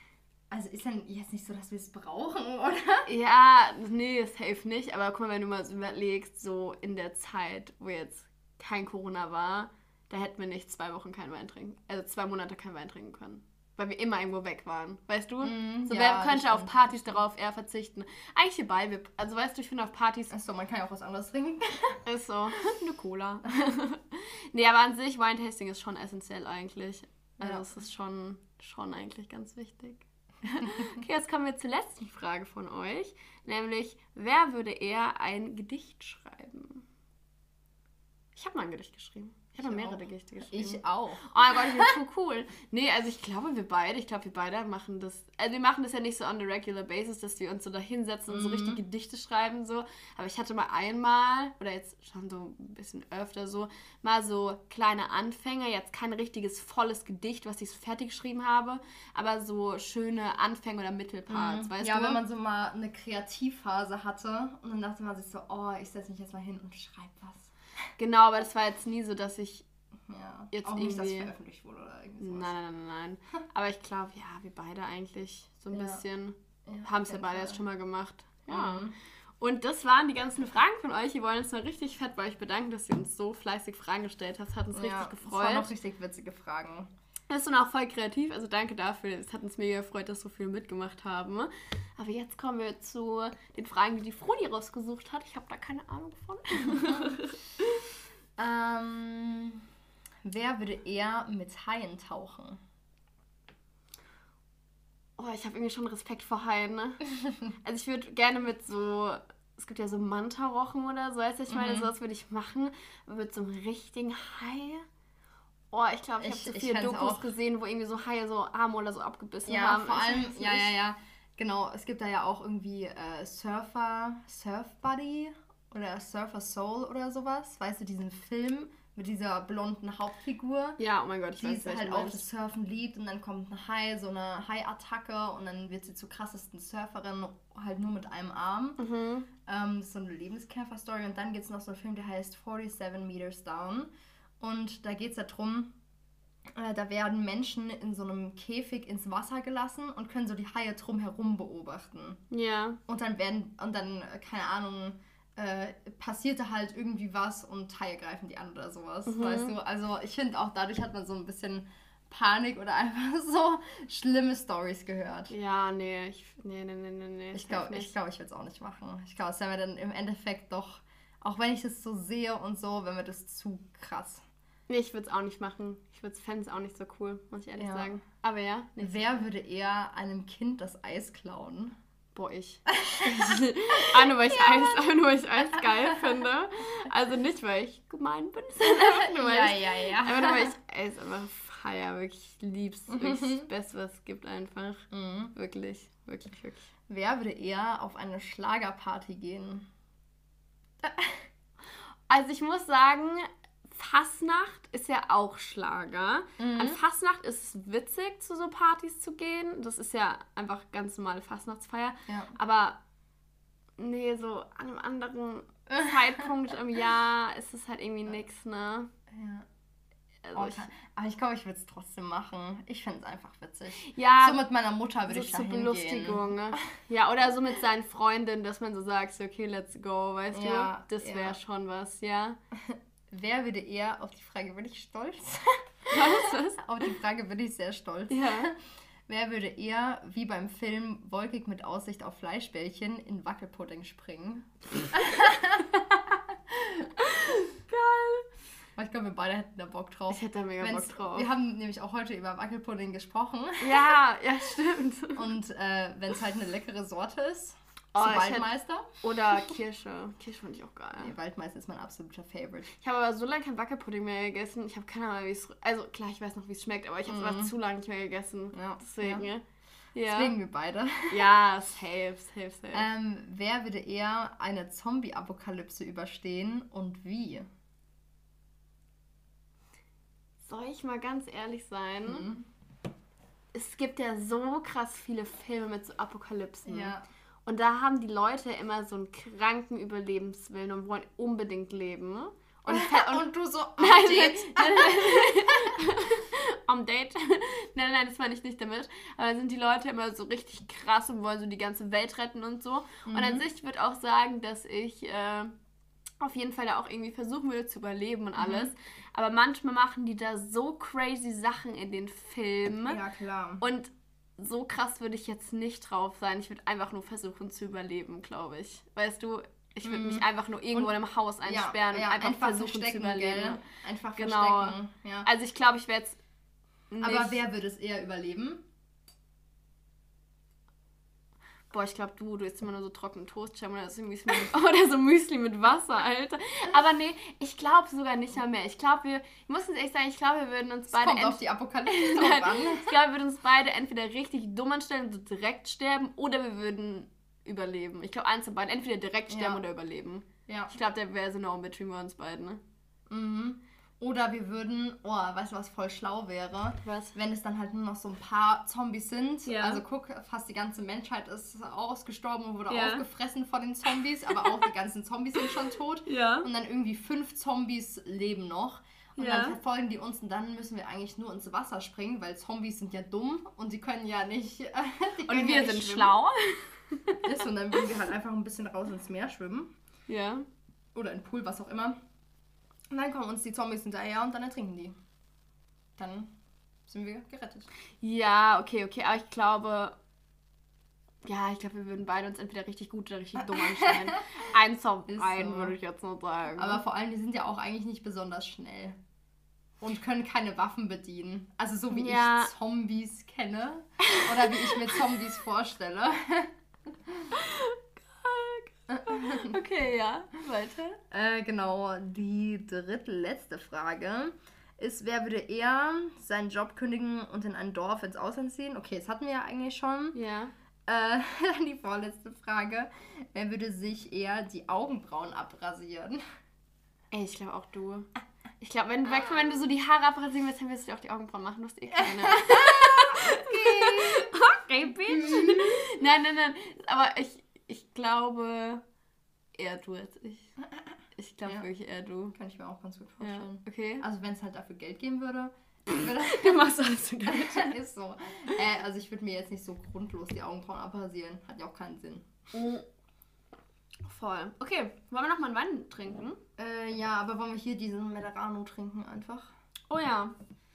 Also ist dann jetzt nicht so, dass wir es brauchen, oder? Ja, nee, safe nicht. Aber guck mal, wenn du mal so überlegst, so in der Zeit, wo jetzt kein Corona war, da hätten wir nicht zwei Wochen keinen Wein trinken, also zwei Monate keinen Wein trinken können. Weil wir immer irgendwo weg waren. Weißt du? Mm, so, ja, wer könnte auf Partys darauf eher verzichten? Eigentlich hierbei, also weißt du, ich finde auf Partys. Achso, man kann ja auch was anderes trinken. ist so. Eine Cola. nee, aber an sich, Wine-Tasting ist schon essentiell eigentlich. Also ja. es ist schon, schon eigentlich ganz wichtig. okay, jetzt kommen wir zur letzten Frage von euch. Nämlich, wer würde eher ein Gedicht schreiben? Ich habe mal ein Gedicht geschrieben. Ich habe mehrere Gedichte geschrieben. Ich auch. Oh mein Gott, ich bin so cool. Nee, also ich glaube, wir beide, ich glaube, wir beide machen das. Also wir machen das ja nicht so on a regular basis, dass wir uns so da hinsetzen und so richtig mhm. Gedichte schreiben, so. Aber ich hatte mal einmal, oder jetzt schon so ein bisschen öfter so, mal so kleine Anfänge, jetzt kein richtiges volles Gedicht, was ich so fertig geschrieben habe, aber so schöne Anfänge oder Mittelparts, mhm. weißt ja, du? Ja, wenn man so mal eine Kreativphase hatte und dann dachte man sich so, oh, ich setze mich jetzt mal hin und schreibe was. Genau, aber das war jetzt nie so, dass ich ja, jetzt auch irgendwie... nicht, dass veröffentlicht wurde oder irgendwas. Nein, nein, nein, nein. aber ich glaube, ja, wir beide eigentlich so ein ja. bisschen ja, haben es ja beide jetzt schon mal gemacht. Ja. Mhm. Und das waren die ganzen Fragen von euch. Wir wollen uns mal richtig fett bei euch bedanken, dass ihr uns so fleißig Fragen gestellt habt. Hat uns ja, richtig gefreut. Das waren auch richtig witzige Fragen. Das ist auch voll kreativ, also danke dafür. Es hat uns mega gefreut, dass so viele mitgemacht haben. Aber jetzt kommen wir zu den Fragen, die die Froni rausgesucht hat. Ich habe da keine Ahnung von. ähm, wer würde eher mit Haien tauchen? Oh, ich habe irgendwie schon Respekt vor Haien, ne? also ich würde gerne mit so es gibt ja so Manta-Rochen oder so, weißt du, ich meine, mhm. sowas würde ich machen. Aber mit so einem richtigen Hai Oh, ich glaube, ich, ich habe so viele Dokus gesehen, wo irgendwie so Haie so Arme oder so abgebissen ja, haben. Ja, vor allem, ja, ja, ja. Genau, es gibt da ja auch irgendwie äh, Surfer, Surf Buddy oder Surfer Soul oder sowas. Weißt du, diesen Film mit dieser blonden Hauptfigur. Ja, oh mein Gott, ich die weiß Die halt auch das Surfen liebt und dann kommt ein Hai, so eine Hai-Attacke und dann wird sie zur krassesten Surferin, halt nur mit einem Arm. Mhm. Ähm, so eine Lebenskämpfer-Story und dann gibt es noch so einen Film, der heißt 47 Meters Down. Und da geht es ja darum, äh, da werden Menschen in so einem Käfig ins Wasser gelassen und können so die Haie drumherum beobachten. Ja. Und dann werden, und dann, äh, keine Ahnung, äh, passierte halt irgendwie was und Haie greifen die an oder sowas, mhm. weißt du? Also ich finde auch dadurch hat man so ein bisschen Panik oder einfach so schlimme Stories gehört. Ja, nee, ich, nee, nee, nee, nee. Ich glaube, ich, glaub, ich würde es auch nicht machen. Ich glaube, es wäre mir dann im Endeffekt doch, auch wenn ich das so sehe und so, wäre mir das zu krass. Nee, ich würde es auch nicht machen. Ich fände es auch nicht so cool, muss ich ehrlich ja. sagen. Aber ja. Wer würde eher einem Kind das Eis klauen? Boah, ich. ah, nur weil ich, ja. Eis, nur weil ich Eis geil finde. Also nicht, weil ich gemein bin, sondern einfach nur, weil ja, ich, ja, ja. Einfach nur, weil ich Eis einfach feier. Wirklich lieb's. Wirklich das Beste, was es gibt einfach. Mhm. Wirklich, wirklich, wirklich. Wer würde eher auf eine Schlagerparty gehen? Also ich muss sagen, Fasnacht ist ja auch Schlager. Mhm. An Fasnacht ist es witzig, zu so Partys zu gehen. Das ist ja einfach ganz normale Fastnachtsfeier. Ja. Aber nee, so an einem anderen Zeitpunkt im Jahr ist es halt irgendwie nix, ne? Ja. Also oh, ich, aber ich glaube, ich würde es trotzdem machen. Ich finde es einfach witzig. Ja. So mit meiner Mutter würde so ich da hingehen. Belustigung. Ne? Ja, oder so mit seinen Freundinnen, dass man so sagt, okay, let's go, weißt ja, du? Das wäre ja. schon was, ja. Wer würde eher, auf die Frage bin ich stolz. Was? was? auf die Frage bin ich sehr stolz. Ja. Wer würde eher, wie beim Film Wolkig mit Aussicht auf Fleischbällchen, in Wackelpudding springen? Geil. ich glaube, wir beide hätten da Bock drauf. Ich hätte da mega Wenn's, Bock drauf. Wir haben nämlich auch heute über Wackelpudding gesprochen. Ja, ja, stimmt. Und äh, wenn es halt eine leckere Sorte ist, Oh, Waldmeister? Hätte, oder Kirsche. Kirsche finde ich auch geil. Nee, Waldmeister ist mein absoluter Favorite. Ich habe aber so lange kein Wackelpudding mehr gegessen. Ich habe keine Ahnung, wie es. Also klar, ich weiß noch, wie es schmeckt, aber ich habe es mhm. zu lange nicht mehr gegessen. Ja. Deswegen, ja. ja. Deswegen wir beide. Ja, safe, safe, safe. Ähm, wer würde eher eine Zombie-Apokalypse überstehen und wie? Soll ich mal ganz ehrlich sein? Mhm. Es gibt ja so krass viele Filme mit so Apokalypsen. Ja. Und da haben die Leute immer so einen kranken Überlebenswillen und wollen unbedingt leben. Und, und, und du so am nein, Date? am Date? nein, nein, das meine ich nicht damit. Aber sind die Leute immer so richtig krass und wollen so die ganze Welt retten und so. Mhm. Und an mhm. sich, ich würde auch sagen, dass ich äh, auf jeden Fall da auch irgendwie versuchen würde zu überleben und mhm. alles. Mhm. Aber manchmal machen die da so crazy Sachen in den Filmen. Ja, klar. Und so krass würde ich jetzt nicht drauf sein. Ich würde einfach nur versuchen zu überleben, glaube ich. Weißt du, ich würde mich mhm. einfach nur irgendwo und, in einem Haus einsperren ja, ja, und einfach, einfach versuchen zu überleben. Gell? Einfach genau. verstecken. Ja. Also ich glaube, ich wäre jetzt. Nicht Aber wer würde es eher überleben? Boah, ich glaube, du, du isst immer nur so trockenen Toastjam oder so, Müsli mit, oder so Müsli mit Wasser, Alter. Aber nee, ich glaube sogar nicht mal mehr. Ich glaube, wir, ich muss uns echt sagen, ich glaube, wir würden uns beide. Kommt auf die Apokalypse drauf an. ich glaube, wir würden uns beide entweder richtig dumm anstellen und so direkt sterben oder wir würden überleben. Ich glaube, eins von beiden. Entweder direkt sterben ja. oder überleben. Ja. Ich glaube, der wäre so no between uns beiden, ne? Mhm. Oder wir würden, oh, weißt du, was voll schlau wäre? Was? Wenn es dann halt nur noch so ein paar Zombies sind. Ja. Also guck, fast die ganze Menschheit ist ausgestorben und wurde ja. aufgefressen von den Zombies, aber auch die ganzen Zombies sind schon tot. Ja. Und dann irgendwie fünf Zombies leben noch. Und ja. dann verfolgen die uns und dann müssen wir eigentlich nur ins Wasser springen, weil Zombies sind ja dumm und die können ja nicht. und wir ja nicht sind schwimmen. schlau. Ist und dann würden wir halt einfach ein bisschen raus ins Meer schwimmen. Ja. Oder in den Pool, was auch immer. Und dann kommen uns die Zombies hinterher und dann ertrinken die. Dann sind wir gerettet. Ja, okay, okay. Aber ich glaube, ja, ich glaube, wir würden beide uns entweder richtig gut oder richtig dumm anstellen. Ein Zombie, ein, so. würde ich jetzt nur sagen. Aber vor allem, die sind ja auch eigentlich nicht besonders schnell. Und können keine Waffen bedienen. Also so wie ja. ich Zombies kenne. Oder wie ich mir Zombies vorstelle. okay, ja, weiter. Äh, genau, die drittletzte Frage ist, wer würde eher seinen Job kündigen und in ein Dorf ins Ausland ziehen? Okay, das hatten wir ja eigentlich schon. Ja. Äh, die vorletzte Frage. Wer würde sich eher die Augenbrauen abrasieren? Ey, ich glaube auch du. Ich glaube, wenn, wenn du so die Haare abrasieren willst, dann wirst du dir auch die Augenbrauen machen. Du hast eh keine. okay. okay, bitch. nein, nein, nein. Aber ich glaube eher du als ich. Ich glaube ja. wirklich eher du. Kann ich mir auch ganz gut vorstellen. Ja, okay. Also wenn es halt dafür Geld geben würde. du machst alles für Geld. ist so. Äh, also ich würde mir jetzt nicht so grundlos die Augenbrauen abrasieren. Hat ja auch keinen Sinn. Voll. Okay, wollen wir noch mal einen Wein trinken? Äh, ja, aber wollen wir hier diesen Melerano trinken einfach? Oh ja.